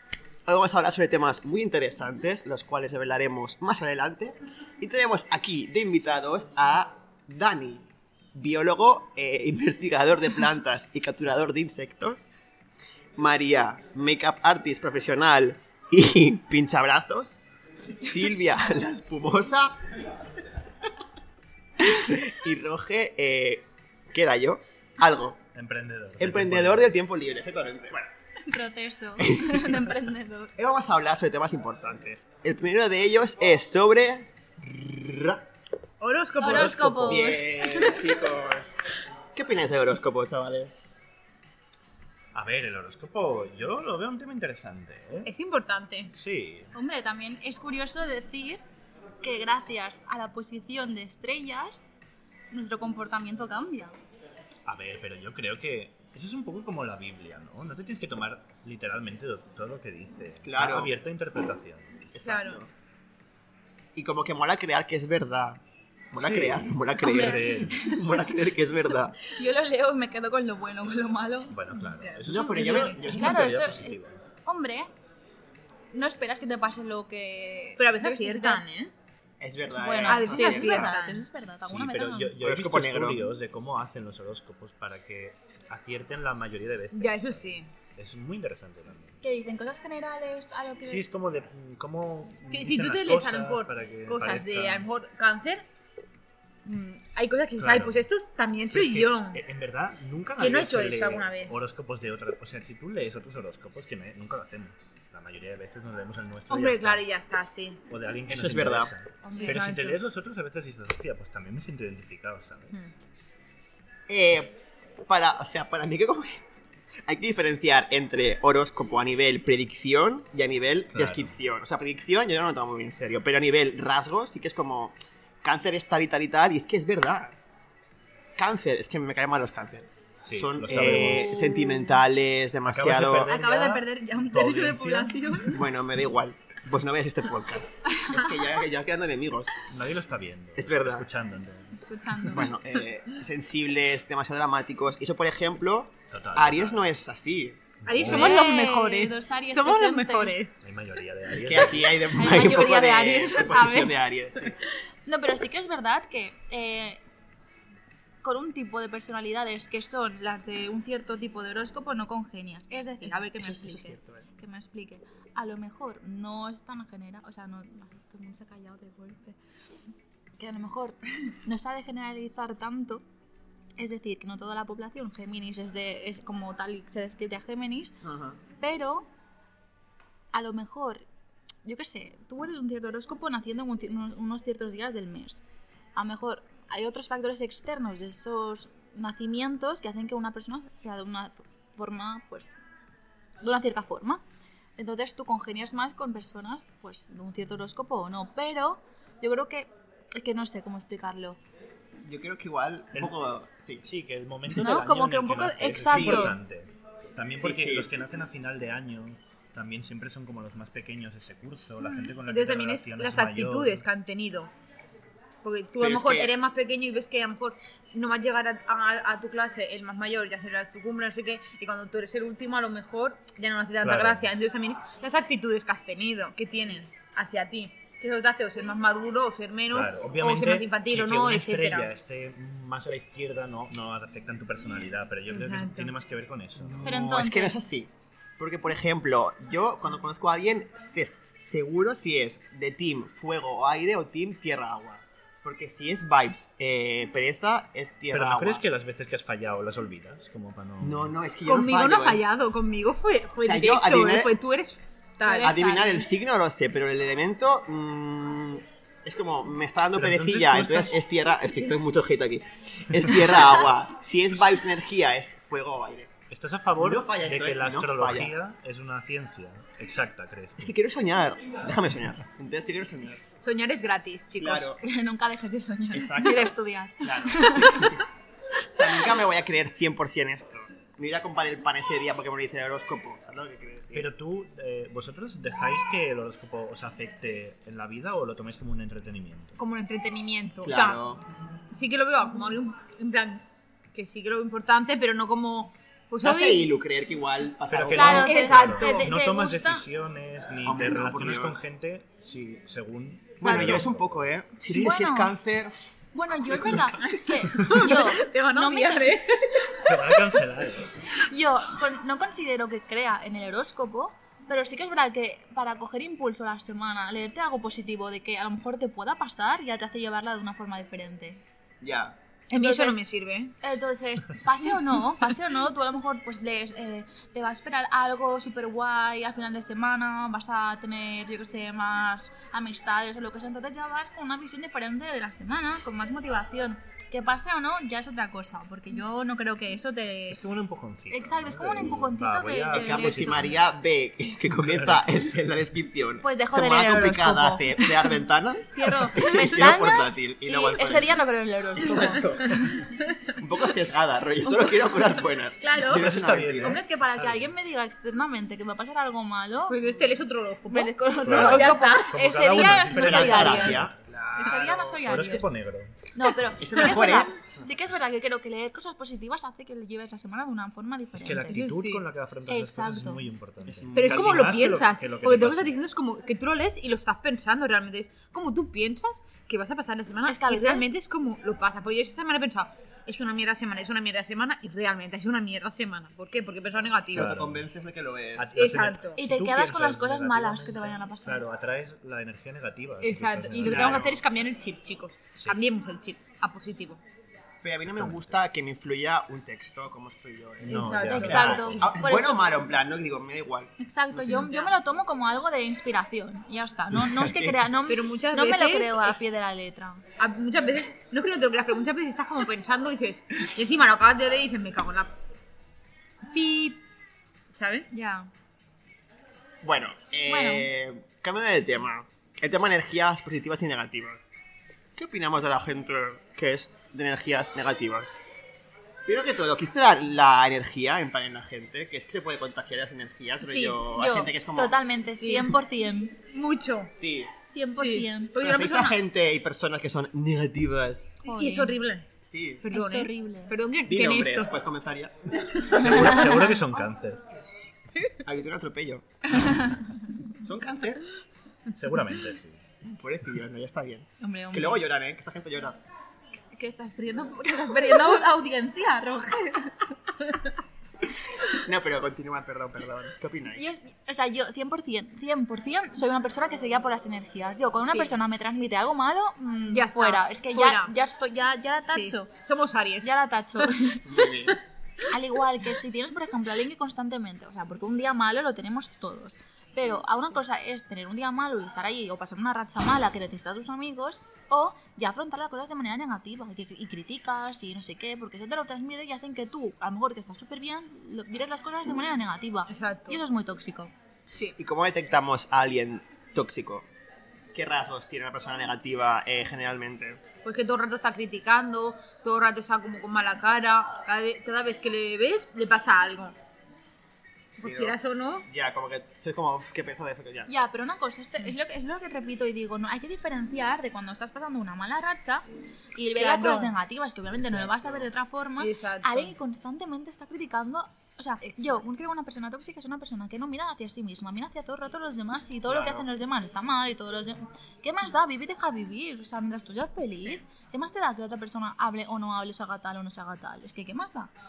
Hoy vamos a hablar sobre temas muy interesantes, los cuales revelaremos más adelante. Y tenemos aquí de invitados a Dani, biólogo e investigador de plantas y capturador de insectos. María, make-up artist profesional y pinchabrazos. Silvia, la espumosa. y Roge, eh, ¿qué era yo? Algo. Emprendedor. Emprendedor del tiempo libre, exactamente. Bueno, Proceso de emprendedor. hoy vamos a hablar sobre temas importantes. El primero de ellos es sobre... Horóscopo. Horóscopos. Bien, chicos. ¿Qué opináis de horóscopo, chavales? A ver, el horóscopo, yo lo veo un tema interesante, ¿eh? Es importante. Sí. Hombre, también es curioso decir que gracias a la posición de estrellas, nuestro comportamiento cambia. A ver, pero yo creo que eso es un poco como la Biblia, ¿no? No te tienes que tomar literalmente do- todo lo que dice. Claro. Está abierto a interpretación. Exacto. Claro. Y como que mola crear que es verdad. Mola Sí. crear, mola creer. Creer. Mola creer que es verdad. Yo lo leo y me quedo con lo bueno, con lo malo. Bueno, claro. Eso No, es, pero un- yo eso- me- yo eso es claro, una eh, teoría eso- positiva. Hombre, no esperas que te pase lo que... Pero a veces lo que se- aciertan, ¿eh? Es verdad. ¿eh? Bueno, ah, A veces sí, es aciertan. verdad, eso es verdad. Sí, Alguna me pero cagan. yo, yo he Horóscopo visto negro. estudios de cómo hacen los horóscopos para que acierten la mayoría de veces. Ya, eso sí. Es muy interesante también. ¿Qué dicen? ¿Cosas generales a lo que...? Sí, es como de... mm, Como Que si tú te lees a lo mejor cosas de a lo mejor cáncer, mm, hay cosas que dices, Claro. ay, pues estos también Pero soy es que, yo. eh, En verdad, nunca Que no he nadie hecho se eso lee alguna vez. Horóscopos de otra. O sea, si tú lees otros horóscopos, que no- nunca lo hacemos. La mayoría de veces nos leemos el nuestro. y ya Hombre, está. claro, y ya está, sí. O de alguien que Eso nos es verdad. interesa. Hombre, Pero si Exacto. te lees los otros, a veces dices, hostia, pues también me siento identificado, ¿sabes? Mm. Eh, para, o sea, para mí que como que Hay que diferenciar entre horóscopo a nivel predicción y a nivel Claro. descripción. O sea, predicción yo no lo tomo muy en serio, pero a nivel rasgos sí que es como cáncer es tal y tal y tal, y es que es verdad. Cáncer, es que me caen mal los cáncer. Sí, Son lo eh, sabemos. sentimentales, demasiado... perder Acabas de ya perder ya tu un tercio de audiencia. población. Bueno, me da igual. Pues no veas este podcast. Es que ya, ya quedan enemigos. Nadie lo está viendo. Es verdad. Escuchando, Escuchando. Bueno, eh, sensibles, demasiado dramáticos. Y eso, por ejemplo, Total. Aries total. no es así. Aries No. somos los Eh, mejores. dos Aries somos los presentes. mejores. Hay mayoría de Aries. Es que aquí hay, de, mayoría hay un poco de de, Aries, de posición ¿sabes? de Aries. sí. No, pero sí que es verdad que eh, con un tipo de personalidades que son las de un cierto tipo de horóscopo no congenias. Es decir, a ver que me Eso, eso es explique. cierto. ¿eh? Que me explique. A lo mejor no es tan genera, o sea, no ay, todo el mundo se ha callado de golpe. Que a lo mejor no se ha de generalizar tanto. Es decir, que no toda la población Géminis es, de, es como tal y se describe a Géminis, Ajá. pero a lo mejor, yo qué sé, tú eres un cierto horóscopo naciendo en un ci- unos- unos ciertos días del mes. A lo mejor hay otros factores externos de esos nacimientos que hacen que una persona sea de una f- forma, pues, de una cierta forma. Entonces tú congenias más con personas, pues, de un cierto horóscopo o no. Pero yo creo que, es que no sé cómo explicarlo. Yo creo que igual, un El- poco. Sí. Sí, que el momento ¿No? del año Como en que el un poco- naces exacto. es importante. También Sí, porque sí. los que nacen a final de año también siempre son como los más pequeños de ese curso, la gente con la Entonces que te también es relacionas las mayor. actitudes que han tenido. Porque tú Pero a es lo mejor que- eres más pequeño y ves que a lo mejor no vas a llegar a, a- a tu clase el más mayor y hacer tu cumple, no sé qué, y cuando tú eres el último a lo mejor ya no hace tanta Claro. gracia. Entonces también es las actitudes que has tenido, que tienen hacia ti. Que eso te hace o ser más maduro, o ser menos, Claro, o obviamente ser más infantil que, o que no, una estrella etcétera. esté más a la izquierda no, no afecta en tu personalidad, pero yo creo que Exacto. tiene más que ver con eso. ¿no? Pero No, es que no es entonces- así. Porque, por ejemplo, yo cuando conozco a alguien, sé seguro si es de team fuego o aire o team tierra-agua. Porque si es vibes eh, pereza, es Pero tierra-agua. ¿no crees que las veces que has fallado las olvidas? Como para no... No, no, es que yo Conmigo no fallo. no ha ¿eh? fallado, conmigo fue, fue O sea, yo directo, adiviné- eh, fue tú eres tal. Tú eres- Adivinar el Exacto. signo lo sé, pero el elemento mm, es como me está dando Pero entonces, perecilla, ¿cómo entonces, estás? es tierra, estoy haciendo mucho hate aquí. Es tierra agua. Si es vibes energía es fuego o aire. ¿Estás a favor No falla de eso, que ¿eh? la No astrología es una ciencia exacta, crees? tú? Es que quiero soñar, déjame soñar. Entonces sí quiero soñar. Soñar es gratis, chicos. Nunca dejes de soñar Exacto. y de estudiar. claro. o sea, nunca me voy a creer 100% esto. No iré a comprar el pan ese día porque me lo dice el horóscopo. ¿Sabes lo que quiero decir? Pero tú, eh, ¿vosotros dejáis que el horóscopo os afecte en la vida o lo tomáis como un entretenimiento? Como un entretenimiento. O sea, claro. sí que lo veo como algo en plan que sí que lo veo importante, pero no como Pues hace hoy- ilu creer que igual pasa Pero algo. que Claro, no, te- exacto. te- te- no te tomas gusta- decisiones ni Hombre, te no, por relacionas Dios. con gente si, según. Bueno, Pero- yo es un poco, ¿eh? Si, Sí. es- si es Bueno. cáncer, Bueno, yo es verdad que yo, Te ganó No no, me mierda, ¿eh? Te van a cancelar, ¿eh? yo con- no considero que crea en el horóscopo, pero sí que es verdad que para coger impulso a la semana, leerte algo positivo de que a lo mejor te pueda pasar, ya te hace llevarla de una forma diferente. ya. A mí eso no Entonces- me sirve. ¿eh? Entonces, pase o no, pase o no, tú a lo mejor pues lees, eh, te va a esperar algo súper guay al final de semana, vas a tener, yo que sé, más amistades o lo que sea, entonces ya vas con una visión diferente de la semana, con más motivación. Que pase o no, ya es otra cosa, porque yo no creo que eso te... Es como un empujoncito. Exacto, ¿no? es como un Del, empujoncito va, voy de- a- de- O de- sea, pues si María ve que- que comienza en, en la descripción Pues dejo de semana leer el complicada, horóscopo. se, se abre ventana, Cierro tiro pestaña portátil y y no vuelvo a este leer. día no creo en el horóscopo. Exacto. Un poco sesgada, rollo. Solo quiero curar buenas. Claro. Si no es Eso una está bien, mentira. ¿eh? Hombre, es que para que Claro. alguien me diga externamente que me va a pasar algo malo, Pues este le es otro loco. ¿no? merezco otro Claro. Ya horóscopo. está. Como Este cada uno, día no siempre Pero soy la Aries. gracia. Ese día no soy Pero es Aries. que pone negro. No, pero Es sí, que es mejor, verdad, ¿eh? sí que es verdad que creo que leer cosas positivas hace que le lleves la semana de una forma diferente. Es que la actitud sí. con la que afrontas las cosas es Exacto. muy importante. Es muy- Pero es Casi como lo más que piensas. que lo que porque te todo pasa. lo que estás diciendo es como que tú lo lees y lo estás pensando realmente. Es como tú piensas que vas a pasar la semana. Es que a y veces- realmente es como lo pasa. Porque yo esta semana he pensado, es una mierda semana, es una mierda semana. Y realmente es una mierda semana. ¿Por qué? Porque he pensado negativo. Pero te Claro. convences de que lo es. Atraes Exacto. ener- Y te tú quedas piensas con las cosas malas que te negativamente, vayan a pasar. Claro, atraes la energía negativa. si tú Exacto. estás Y lo que negativa. vamos a hacer es cambiar el chip, chicos. Sí. Cambiemos el chip a positivo. Pero a mí no me gusta que me influya un texto como estoy yo. ¿eh? No, Exacto. ya. Exacto. Ah, Por bueno eso- o malo, en plan, no digo, me da igual. Exacto, yo, yo me lo tomo como algo de inspiración. y Ya está. No, no es que crea, no, Pero muchas no me lo veces creo a es- pie de la letra. A- Muchas veces, no es que no te lo creas, pero muchas veces estás como pensando y dices, y encima lo acabas de leer y dices, me cago en la. Pip. ¿Sabes? Ya. Bueno, eh, cambio de tema. El tema de energías positivas y negativas. ¿Qué opinamos de la gente que es de energías negativas? Primero que todo, ¿quiste dar la energía en plan en la gente? Que es que se puede contagiar las energías, pero Sí, yo, yo, hay gente que es como... totalmente, 100%. Mucho. Sí. 100%. Porque una Conocéis a persona. gente y personas que son negativas. Joder. Y es horrible. Sí. Perdón, Es ¿eh? horrible. Perdón, ¿quién, Di quién es nombres, esto? pues comenzaría. Seguro, seguro que son cáncer. Ha habido un atropello. ¿Son cáncer? Seguramente sí. Pobrecillos, no, ya está bien. Hombre, hombre. Que luego lloran, ¿eh? Que esta gente llora. Que estás perdiendo, que estás perdiendo au- audiencia, Roger. No, pero continúa, perdón, perdón. ¿Qué opináis? Yo, o sea, yo 100%, 100% soy una persona que se guía por las energías. Yo, cuando una Sí. persona me transmite algo malo, mm, Ya está, fuera. Es que fuera. ya, ya estoy, ya, ya la Sí. tacho. Somos Aries. Ya la tacho. Muy bien. Al igual que si tienes, por ejemplo, a alguien que constantemente, o sea, porque un día malo lo tenemos todos. Pero a una cosa es tener un día malo y estar ahí o pasar una racha mala que necesitas a tus amigos, o ya afrontar las cosas de manera negativa y, que- y criticas y no sé qué, porque eso te lo transmite y hacen que tú, a lo mejor que estás súper bien, lo- dirás las cosas de manera negativa. Exacto. Y eso es muy tóxico. Sí. ¿Y cómo detectamos a alguien tóxico? ¿Qué rasgos tiene una persona negativa eh, generalmente? Pues que todo el rato está criticando, todo el rato está como con mala cara. Cada vez, cada vez que le ves, le pasa algo. Sí, Pues ¿no? quieras o no. Ya, como que sois como, "Uf, qué pesado eso que ya. Ya, pero una cosa, este- es, lo que, es lo que repito y digo, no, hay que diferenciar de cuando estás pasando una mala racha y ver las Claro. cosas negativas, que obviamente no lo vas a ver de otra forma, Exacto. alguien que constantemente está criticando. O sea, yo creo que una persona tóxica es una persona que no mira hacia sí misma, mira hacia todo el rato los demás y todo lo que Claro. hacen los demás está mal y todos los demás. ¿Qué más da? Vive y deja vivir. O sea, mientras tú seas feliz, ¿qué más te da que otra persona hable o no hable, se haga tal o no se haga tal? Es que, ¿qué más da?